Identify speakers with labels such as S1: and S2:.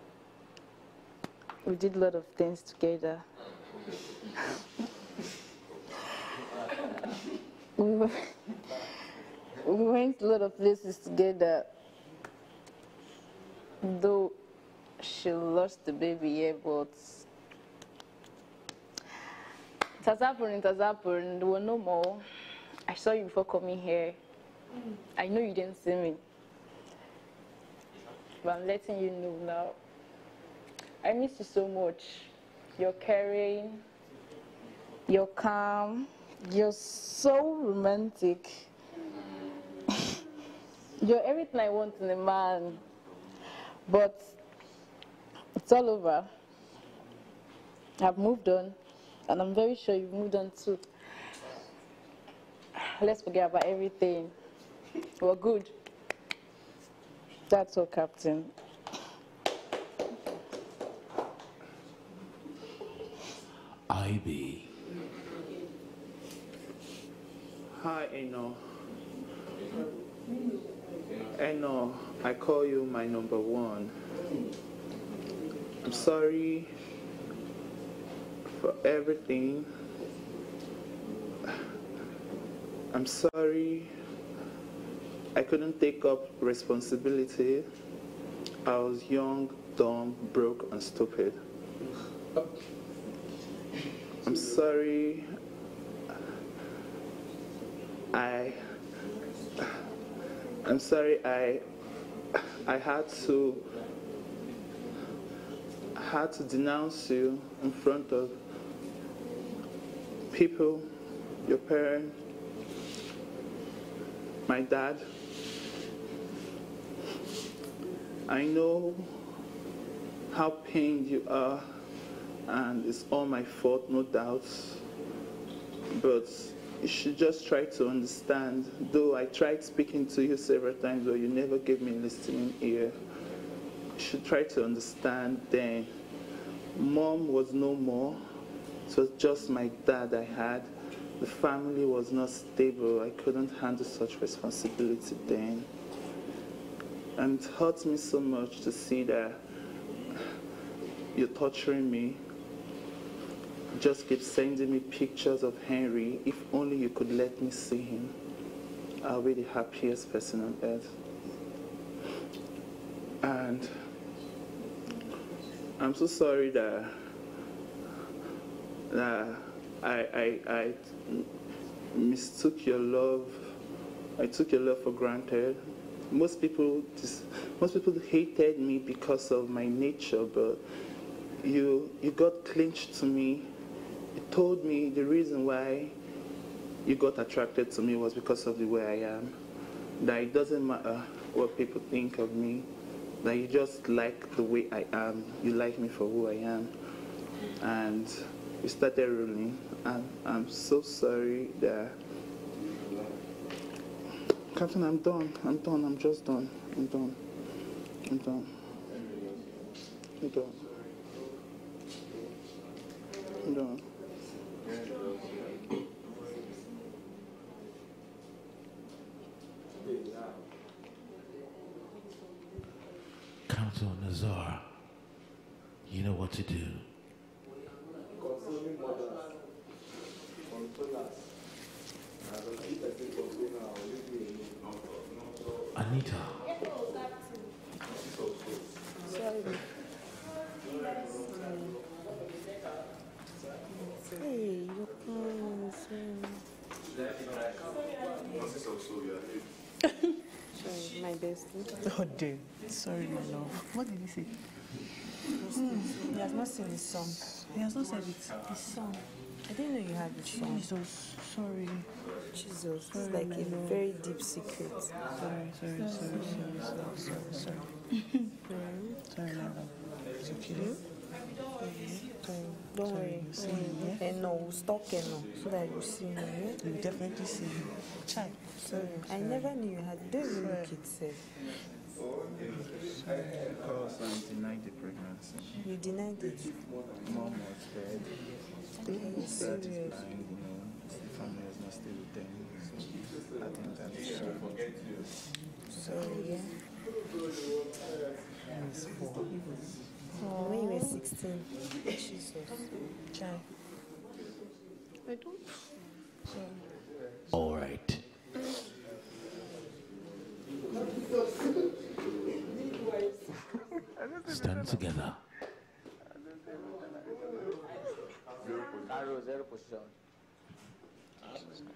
S1: We did a lot of things together. we, went, we went a lot of places together. Though she lost the baby, yeah, but it has happened, it has happened. There were no more. I saw you before coming here. I know you didn't see me. But I'm letting you know now. I miss you so much. You're caring, you're calm, you're so romantic. you're everything I want in a man. But it's all over. I've moved on, and I'm very sure you've moved on too. Let's forget about everything. We're good. That's all, Captain.
S2: IB.
S3: Hi, Eno. Eno, I call you my number one. I'm sorry for everything. I'm sorry I couldn't take up responsibility. I was young, dumb, broke, and stupid. I'm sorry I I'm sorry I I had to had to denounce you in front of people, your parents, my dad. I know how pained you are and it's all my fault, no doubt. But you should just try to understand. Though I tried speaking to you several times, but you never gave me listening ear. You should try to understand then. Mom was no more. It was just my dad I had. The family was not stable. I couldn't handle such responsibility then. And it hurts me so much to see that you're torturing me. Just keep sending me pictures of Henry. If only you could let me see him. I'll be the happiest person on earth. And I'm so sorry that, that I, I, I, mistook your love. I took your love for granted. Most people, most people hated me because of my nature, but you, you got clinched to me. You told me the reason why you got attracted to me was because of the way I am. That it doesn't matter what people think of me. That you just like the way I am. You like me for who I am. And we started rolling. And I'm so sorry that. Captain, I'm done. I'm done. I'm just done. I'm done. I'm done. I'm done. I'm done.
S2: Council Nazar, you know what to do.
S4: Consuming mothers, controllers, and the people say container or leave me alone.
S2: Anita,
S5: Sorry. Hey, your pants. Sorry, my best.
S6: Oh, dear. Sorry, my love. What did he say?
S5: He has not seen his son.
S6: He has not said it.
S5: His son. I didn't know you had a son.
S6: Jesus, sorry.
S5: Jesus, it's like a very deep secret.
S6: Sorry, sorry, sorry, sorry, sorry, sorry, sorry. Sorry, my love. It's okay.
S5: Don't
S6: Sorry,
S5: worry.
S6: you see him, yeah?
S5: And no, we'll stalk him no, so that you see him. Yeah?
S6: You definitely see him. Child.
S5: Sorry, I never knew you had. Even look it, safe.
S3: Because I denied the pregnancy.
S5: You denied it.
S3: Mom was dead.
S5: You
S3: Dad is blind, you know. The family is not still with them. I think that's so.
S5: Sorry, yeah.
S6: He's four.
S5: Oh, when you were 16. Jesus. Child.
S6: I don't.
S2: all right. Stand together.
S4: Arrow, zero position.